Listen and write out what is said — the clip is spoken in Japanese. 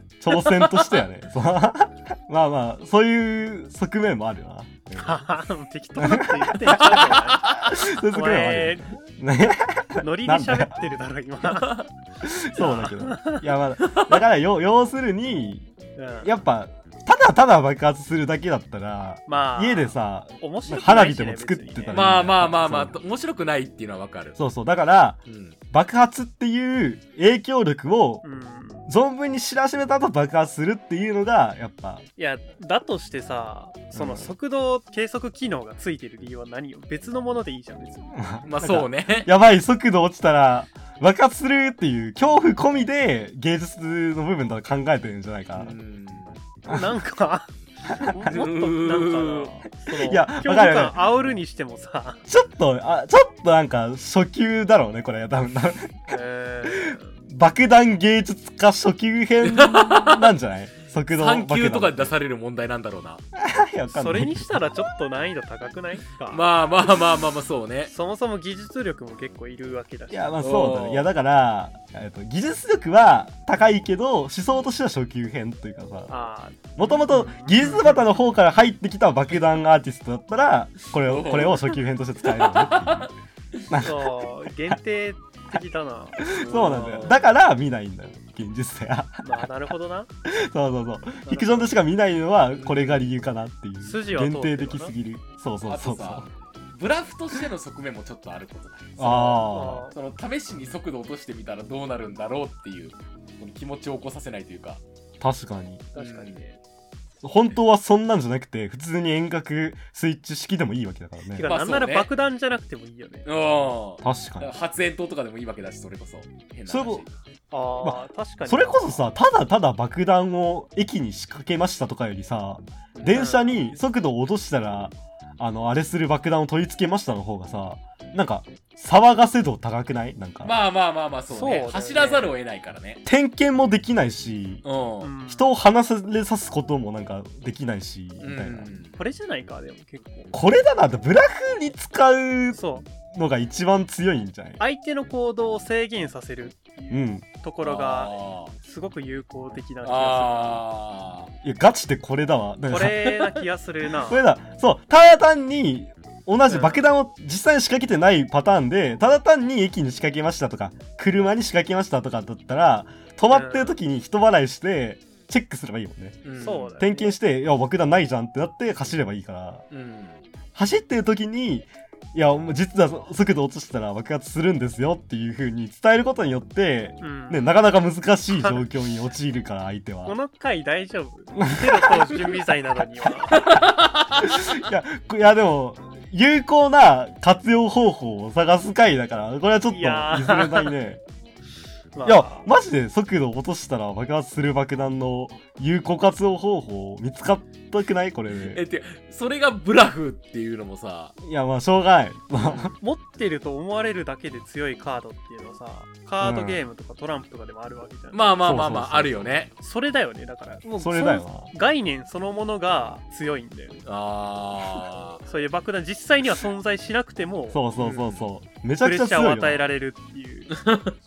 挑戦として はねそうまあまあそういう側面もあるよな 適当なこと言ってんじゃ そういん。うお側面もあるよ前、ねノリで喋ってるだろ、今。 そうだけど。いや、まあ、だからよ、要するに、うんやっぱ、ただただ爆発するだけだったら、まあ、家でさ、面白くな花い火しでねも作ってたらいい別にねまあまあまあまあ、そ面白くないっていうのはわかる。そうそう、だから、うん。爆発っていう影響力をうん、存分に知らしめたと爆発するっていうのが、やっぱ、いやだとしてさそうのん速度計測機能がついてる理由は何よ別のものでいいじゃん別に まあそうね。ね。やばい、速度落ちたら、爆発するっていう恐怖込みで芸術の部分と考えてるんじゃないかな。うんなん かもっとなんかそのいや恐怖わかるわ感煽るにしても さ、ちょっと、あ、ちょっとなんか初級だろうね、これ。多分、えー爆弾芸術家初級編なんじゃない速度3級とかで爆出される問題なんだろうな。弾いやわかんなそいれにしたらちょっと難易度高くないか、まあまあまあまあまあ、そうね。そもそも技術力も結構いるわけだしいやまあそうだおーねいやだから、えっと、技術力は高いけど思想としては初級編というかさあもともと技術バタの方から入ってきた爆弾アーティストだったらこれおをーこれを初級編として使えるよ ねってあそう限定的だないうそうなんだよだから見ないんだよ現実では まあなるほどなそうそうそうフィクションでしか見ないのはこれが理由かなっていう筋は通ってるよな限定的すぎるそうそうあそとうそうさ、ブラフとしての側面もちょっとあることだよねあああその試しに速度落としてみたらどうなるんだろうっていうこの気持ちを起こさせないというか確かに確かにね、本当はそんなんじゃなくて普通に遠隔スイッチ式でもいいわけだからねてか、まあなんならそうね爆弾じゃなくてもいいよね。うん確だかからに発煙筒とかでもいいわけだしそれこそ変なそれも話ああ、ま確かに。それこそさただただ爆弾を駅に仕掛けましたとかよりさ電車に速度を落としたらあの、あれする爆弾を取り付けましたの方がさ、なんか、騒がせ度高くないなんか、まあまあまあまあそうねそうだよね走らざるを得ないからね点検もできないし、うん、うんうん人を離されさすこともなんかできないし、みたいな。これじゃないかでも結構これだなって、ブラフに使うそうのが一番強いんじゃない相手の行動を制限させるってう。いうんところがあすごく有効的なー気があいや、ガチでこれだわ。すだるかこらされな気がする なこれだ。そう、ただ単に、同じ爆弾を実際に仕掛けてないパターンで、ただ単に駅に仕掛けましたとか、車に仕掛けましたとかだったら、止まってる時に人払いして、チェックすればいいもんね。ー、んそうだよ点検して、いや、爆弾ないじゃんってなって走ればいいから。うん走ってる時に、いや、もう実は速度落としたら爆発するんですよっていう風に伝えることによって、うんね、なかなか難しい状況に陥るから、相手は。この回大丈夫テロ等準備罪などにはいや、こいやでも、有効な活用方法を探す回だから、これはちょっとい譲れやーない ね。まあ いや、マジで速度を落としたら爆発する爆弾の有効活用方法見つかったくないこれえっで。てそれがブラフっていうのもさいや、まあ、しょうがない。持ってると思われるだけで強いカードっていうのはさカードゲームとかトランプとかでもあるわけじゃん、まあまあまあまそうそうそうああるよねそれだよねだからもうそれだよのな。概念そのものが強いんだよねああそういう爆弾実際には存在しなくてもそうそうそうそう。めちゃプくレちゃッシャー強いをよな。与えられるっていう